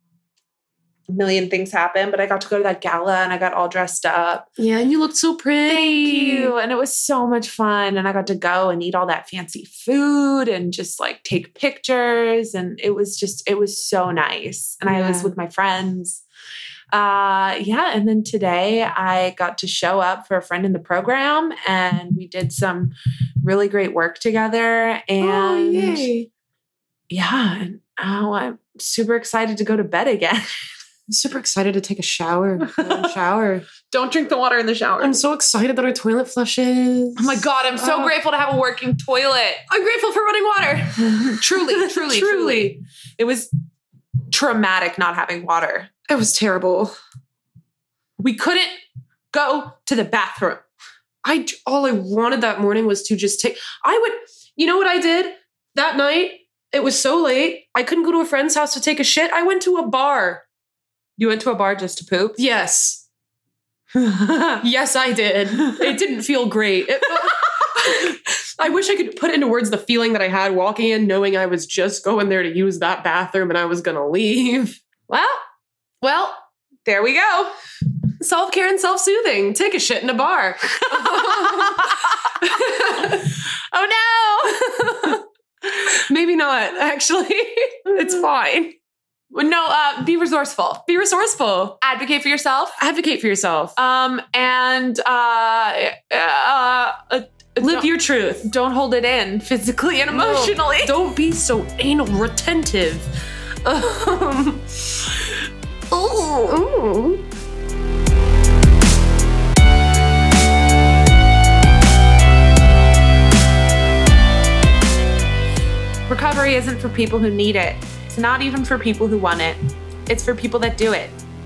a million things happen, but I got to go to that gala and I got all dressed up. yeah, and you looked so pretty. you. And it was so much fun. And I got to go and eat all that fancy food and just like take pictures. And it was just, it was so nice. And I was Yeah. with my friends. Uh yeah, and then today I got to show up for a friend in the program and we did some really great work together. And Oh, yay. yeah, and oh, I'm super excited to go to bed again. I'm super excited to take a shower. warm shower. Don't drink the water in the shower. I'm so excited that our toilet flushes. oh my god, I'm so Oh. grateful to have a working toilet. I'm grateful for running water. truly, truly, Truly. truly. It was traumatic not having water. It was terrible. We couldn't go to the bathroom. I all I wanted that morning was to just take. I would. You know what I did that night? It was so late. I couldn't go to a friend's house to take a shit. I went to a bar. You went to a bar just to poop? Yes, yes, I did. It didn't feel great. It felt- I wish I could put into words the feeling that I had walking in, knowing I was just going there to use that bathroom and I was gonna leave. well, well, there we go. Self care and self soothing. Take a shit in a bar. oh Maybe not, actually. no. it's fine. fine. No, uh, be resourceful. Be resourceful. Advocate for yourself. Advocate for yourself. Um, and uh, uh, uh, Live don't- your truth. don't hold it in physically and No. emotionally. Don't be so anal retentive. Um, ooh. Recovery isn't for people who need it. It's not even for people who want it. It's for people that do it.